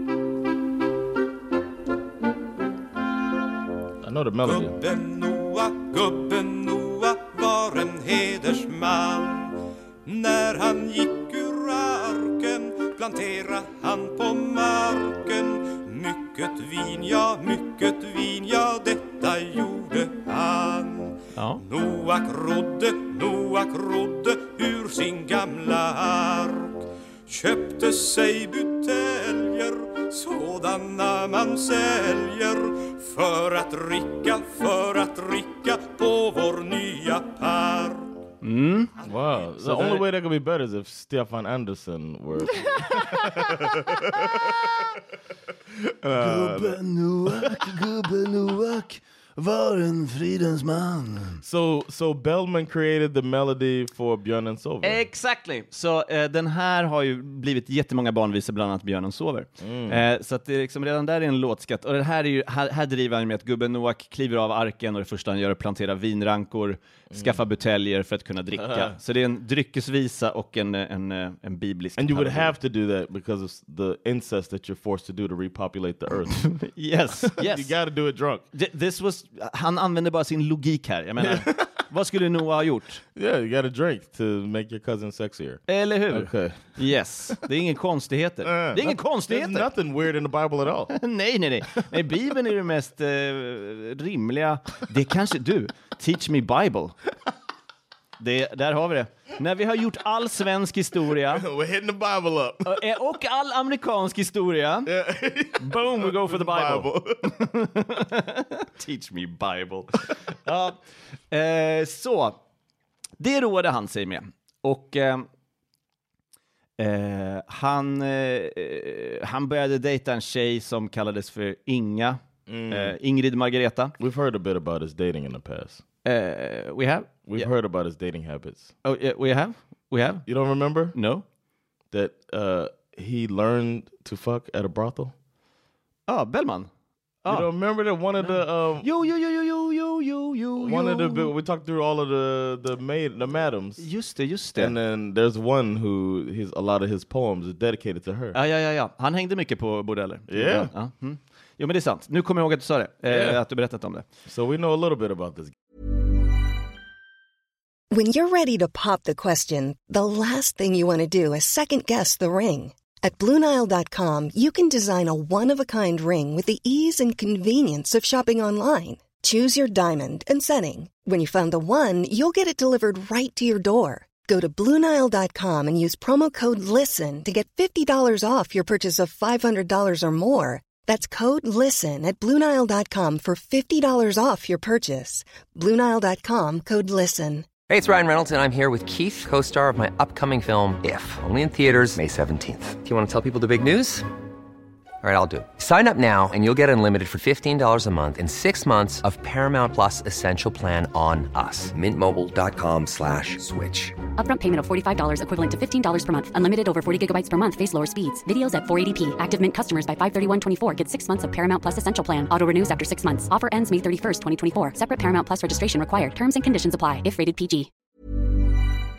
I know the melody. Gubben Noa, gubben Noa var en hedersman. När han gick ur arken plantera han på marken. Mycket vin, ja, mycket vin, ja, detta gjorde han. Ja. Noak rodde, Noak rodde ur sin gamla ark Köpte sig buteljer, sådana man säljer För att dricka, för att dricka på vår nya park Wow. the only way that could be better is if Stefan Anderson were. Gubben Noak, gubben Noak var en fridens man. so so Bellman created the melody for Björn and Solveig. Exactly! Så eh, den här har ju blivit jättemånga barnvisor, bland annat Björnen sover. Mm. Eh, så att det är liksom, redan där är en låtskatt. Och det här, är ju, här, här driver han med att gubben Noak kliver av arken och det första han gör är att plantera vinrankor, Mm. skaffa buteljer för att kunna dricka. Så det är en dryckesvisa och en, eh, en, eh, en biblisk And you would parodi. have to do that because of s- the incest that you're forced to do to repopulate the earth. Yes, you yes. got to do it drunk. Th- This was, han använder bara sin logik här. Jag menar, vad skulle Noah ha gjort? Yeah, you got to drink to make your cousin sexier. Eller hur? Okay. Yes, det är ingen konstigheter. det är ingen Eh, There's konstigheter! nothing weird in the Bible at all. Nej, nej, nej. nej Bibeln är det mest eh, rimliga. Det kanske du, teach me Bible. Det, där har vi det. När vi har gjort all svensk historia We're hitting the Bible up. eh, och all amerikansk historia. Boom, we go for the Bible. Teach me Bible. ja, eh, så, det roade han sig med. Och eh, eh, han, eh, han började dejta en tjej som kallades för Inga. Mm. Eh, Ingrid Margareta. We've heard a bit about his dating in the past. Eh, we have? We've Yeah. heard about his dating habits. Oh, yeah, we have? We have? You don't remember No? that uh, he learned to fuck at a brothel? ah, Bellman. You don't remember that one of the um, Jo, jo, jo, jo, jo, jo, jo, jo. one jo. of the bi- we talked through all of the the maid the madams, Just det, just det. and uh, then there's one who his a lot of his poems is dedicated to her. Ja, ja, ja, ja. Han hängde mycket på bordeller. Yeah. Ja, mm. Jo, men det är sant. Nu kommer jag ihåg att du sa det. Eh, Yeah. Att du berättat om det. so we know a little bit about this. When you're ready to pop the question, the last thing you want to do is second guess the ring. At Bluenile.com, you can design a one of a kind ring with the ease and convenience of shopping online. Choose your diamond and setting. When you find the one, you'll get it delivered right to your door. Go to Bluenile.com and use promo code LISTEN to get $50 off your purchase of $500 or more. That's code LISTEN at Bluenile.com for $50 off your purchase. Bluenile.com code LISTEN. Hey, it's Ryan Reynolds, and I'm here with Keith, co star of my upcoming film, If, only in theaters, May 17th. Do you want to tell people the big news? All right, I'll do it. Sign up now and you'll get unlimited for $15 a month in six months of Paramount Plus Essential Plan on us. Mintmobile.com slash switch. Upfront payment of $45 equivalent to $15 per month. Unlimited over 40 gigabytes per month. Face lower speeds. Videos at 480p. Active Mint customers by 531.24 get six months of Paramount Plus Essential Plan. Auto renews after six months. Offer ends May 31st, 2024. Separate Paramount Plus registration required. Terms and conditions apply if rated PG.